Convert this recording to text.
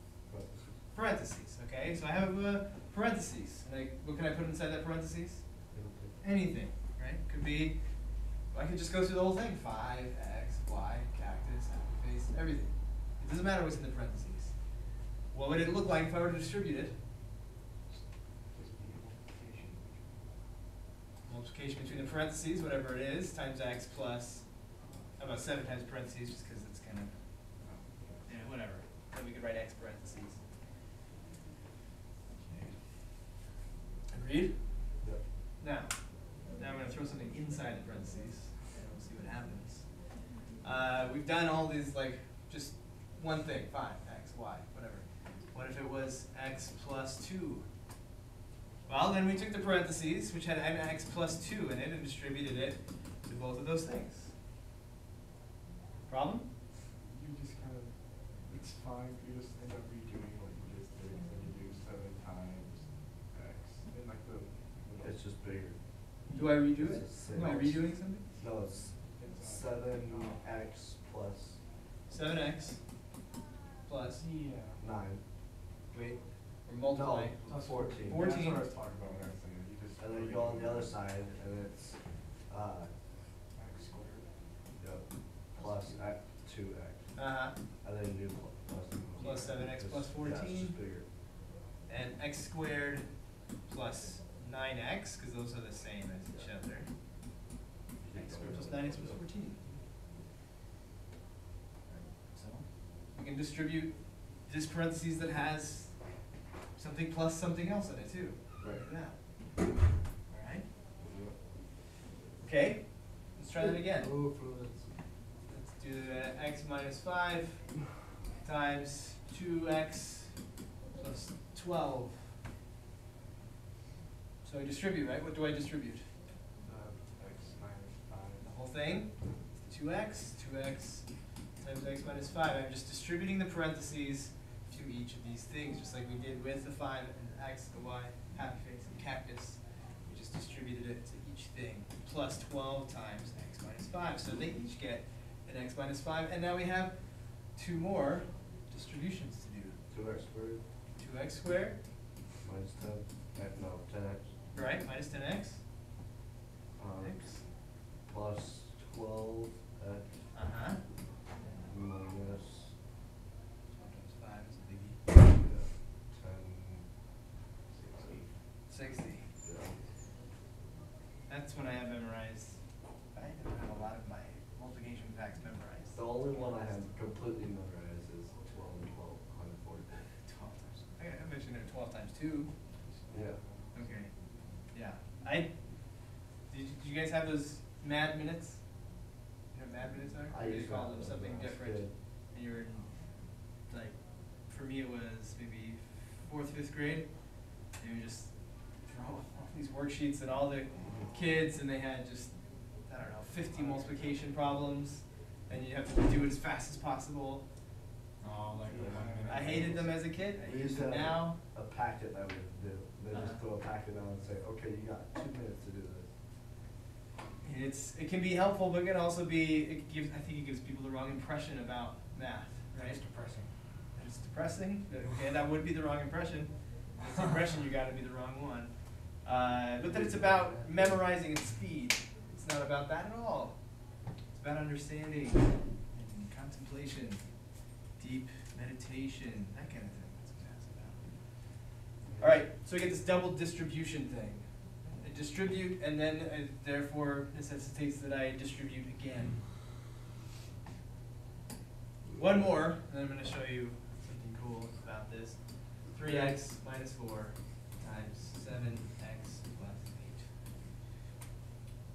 Parentheses. Okay? So I have uh, parentheses. Like, what can I put inside that parentheses? Anything, right? Could be, I could just go through the whole thing. Five, X, Y, cactus, happy face, everything. It doesn't matter what's in the parentheses. What would it look like if I were to distribute it? Just be multiplication. Multiplication between the parentheses, whatever it is, times x plus, about seven times parentheses, just because it's kind of, yeah, whatever. Then we could write x parentheses. Okay. Agreed? Yep. Now, now I'm gonna throw something inside the parentheses, and we'll see what happens. Uh, we've done all these, like, just one thing, five, x, y, whatever. What if it was x plus two? Well, then we took the parentheses, which had x plus two in it, and distributed it to both of those things. Problem? You just kind of, it's fine, you just end up redoing what you just did, and you do seven times X, and like the. the- It's just bigger. Do I redo it? It's Am I redoing something? No, it's It's, seven. X plus Seven x plus, Yeah. nine. wait, or multiply. No, fourteen. That's what 14. I was talking about when I was saying, you just. And then you go on the other side and it's, uh, X squared. yep, plus X, two X. Uh-huh, And then you do pl- plus. Plus 7x It's- plus Yeah, it's 14. just bigger. and x squared plus nine x, cause those are the same as each other. X squared plus nine x plus fourteen. So, we can distribute this parentheses that has something plus something else in it too. Right. Like that. Alright, okay, let's try that again. Move from this. Let's do uh, x minus five times two x plus twelve. So I distribute, right? What do I distribute? The X minus five. The whole thing? Two x, two x times x minus five. I'm just distributing the parentheses to each of these things, just like we did with the five and the x, the y, happy face and cactus. We just distributed it to each thing, plus twelve times x minus five. So they each get an x minus five, and now we have two more distributions to do. Two X squared Two x squared, minus ten, X, no, ten X. right, minus ten x, Um, x, plus twelve X uh-huh. minus, Twelve times five is a biggie. yeah, ten, Sixty. yeah. That's when I have memorized, I don't have a lot of my multiplication facts memorized. The only one I have completely memorized is twelve and twelve, hundred forty. Twelve times, I I mentioned it twelve times two. Yeah. Okay, yeah, I, did you, did you guys have those mad minutes? You know what mad minutes are? I They used to call have them those something when I was a different, kid. and you were in, like, for me it was maybe fourth, fifth grade, and you just throw all these worksheets at all the kids, and they had just, I don't know, fifty multiplication problems, and you have to do it as fast as possible. Oh, like the one minute. I hated them as a kid, I We hate used to them have now. a packet that we would do, they just Uh-huh. throw a packet down and say, okay, you got two minutes to do this. It's, it can be helpful, but it can also be, it gives, I think it gives people the wrong impression about math, right? It's depressing. It's depressing, okay, that would be the wrong impression. It's the impression, you gotta be the wrong one. Uh, but then it's about memorizing and speed. It's not about that at all about understanding and contemplation, deep meditation, that kind of thing. That's what that's about. All right, so we get this double distribution thing. I distribute, and then it therefore necessitates that I distribute again. One more, and I'm going to show you something cool about this. 3x minus 4 times 7